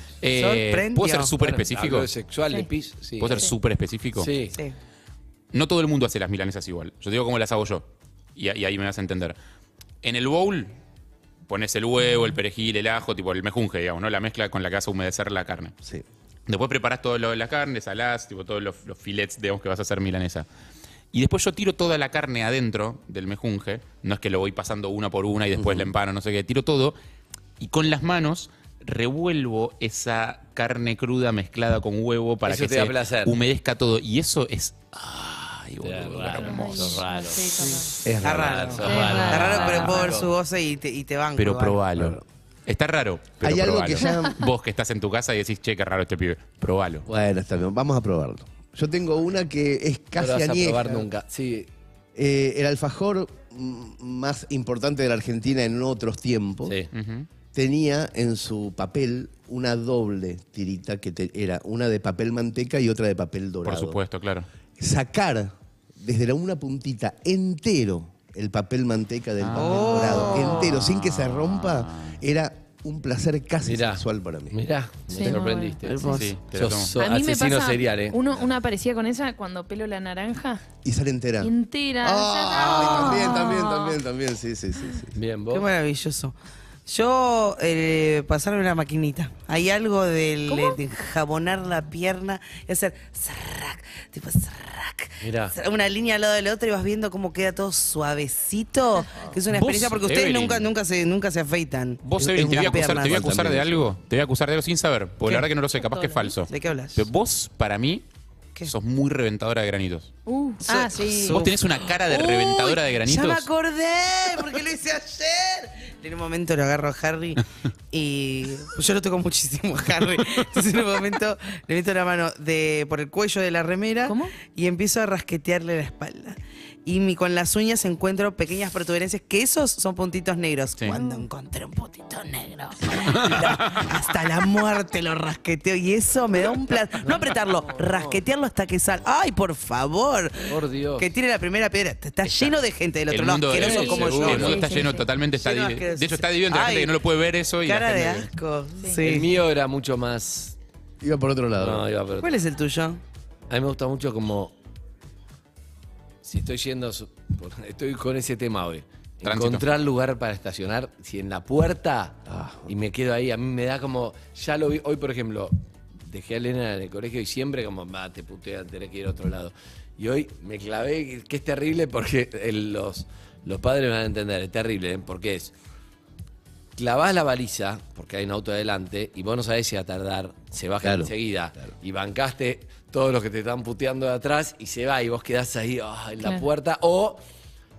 Eh, Sorprendió. ¿Puedo ser súper Bueno, específico? hablo de sexual, de Sí. pis, sí. ¿Puedo ser Sí. súper específico? Sí. No todo el mundo hace las milanesas igual. Yo te digo cómo las hago yo. Y, a- y ahí me vas a entender. En el bowl, pones el huevo, el perejil, el ajo, tipo el mejunje, digamos, ¿no? La mezcla con la que vas a humedecer la carne. Sí. Después preparás todo lo de la carne, salás, tipo todos los, los filets, digamos, que vas a hacer milanesa. Y después yo tiro toda la carne adentro del mejunje. No es que lo voy pasando una por una y después la empano, no sé qué. Tiro todo. Y con las manos revuelvo esa carne cruda mezclada con huevo para Eso que te da se placer. humedezca todo. Y eso es. Ay, Te da boludo, qué raro, hermoso. es raro. Es Está raro, raro. es Está raro. raro, Es raro, pero raro. puedo ver su goce y te, y te banco. Pero Banco. probalo. Está raro, pero Hay algo que probalo. ya- Vos que estás en tu casa y decís, che, qué raro este pibe. Probalo. Bueno, está bien, vamos a probarlo. Yo tengo una que es casi vas a añeja. probar nunca, sí. Eh, el alfajor mm, más importante de la Argentina en otros tiempos Ujú. tenía en su papel una doble tirita que te- era una de papel manteca y otra de papel dorado. Por supuesto, claro. Sacar desde la una puntita entero el papel manteca del papel dorado, entero, sin que se rompa, era un placer casi sexual para mí. Mirá, me Sí, muy sorprendiste. bueno. Sí, sí, te lo Sos, tomo. sos a mí me asesino pasa serial, ¿eh? uno- una parecida con esa cuando pelo la naranja Y sale entera. entera. Ah, también, también, también, también, sí, sí, sí. sí. Bien, Qué vos. maravilloso. Yo eh, pasarme una maquinita. Hay algo del eh, de jabonar la pierna y hacer zrac, tipo zrac. Ah. Mirá. Una línea al lado de la otra y vas viendo cómo queda todo suavecito. Que es una Vos, experiencia porque ustedes Evelyn. nunca, nunca se, nunca se afeitan. Vos, En- Evelyn, en te voy a las acusar, te voy a piernas. acusar de algo. Te voy a acusar de algo sin saber, porque la ¿Qué? verdad que no lo sé, capaz que es falso. ¿De qué hablas? Pero vos, para mí, ¿Qué? sos muy reventadora de granitos. Uh, ah, sí. Vos tenés una cara de reventadora de Ya me granitos. acordé, porque lo hice ayer. En un momento lo agarro a Harry y pues yo lo toco muchísimo a Harry. Entonces en un momento le meto la mano de, por el cuello de la remera ¿Cómo? y empiezo a rasquetearle la espalda. Y mi- con las uñas encuentro pequeñas protuberancias, que esos son puntitos negros. Sí. Mm. Cuando encontré un puntito negro, hasta la muerte lo rasqueteo. Y eso me da un placer. No apretarlo, rasquetearlo hasta que salga. ¡Ay, por favor! Por Dios. que tiene la primera piedra. Está, lleno de gente del otro El lado, mundo, asquerosos el- como el yo. mundo está Sí, sí, lleno, sí. totalmente está Lleno de dividido. asquerosos. De hecho, está dividido entre la Ay, gente que no lo puede ver eso y Cara la de gente que- asco. Sí. El mío era mucho más. Iba por otro lado. No, iba, pero. ¿Cuál es el tuyo? A mí me gusta mucho como. Si estoy yendo. su- por- Estoy con ese tema hoy. Tránsito. Encontrar lugar para estacionar. Si en la puerta. y me quedo ahí. A mí me da como. Ya lo vi. Hoy, por ejemplo, dejé a Elena en el colegio y siempre como. Va, te putean, tenés que ir a otro lado. Y hoy me clavé, que es terrible porque el- los, los padres me van a entender. Es terrible, ¿eh? porque es. clavás la baliza, porque hay un auto adelante, y vos no sabés si va a tardar, se baja Claro, enseguida. Y bancaste todos los que te están puteando de atrás y se va, y vos quedás ahí ah, en la Claro. puerza. O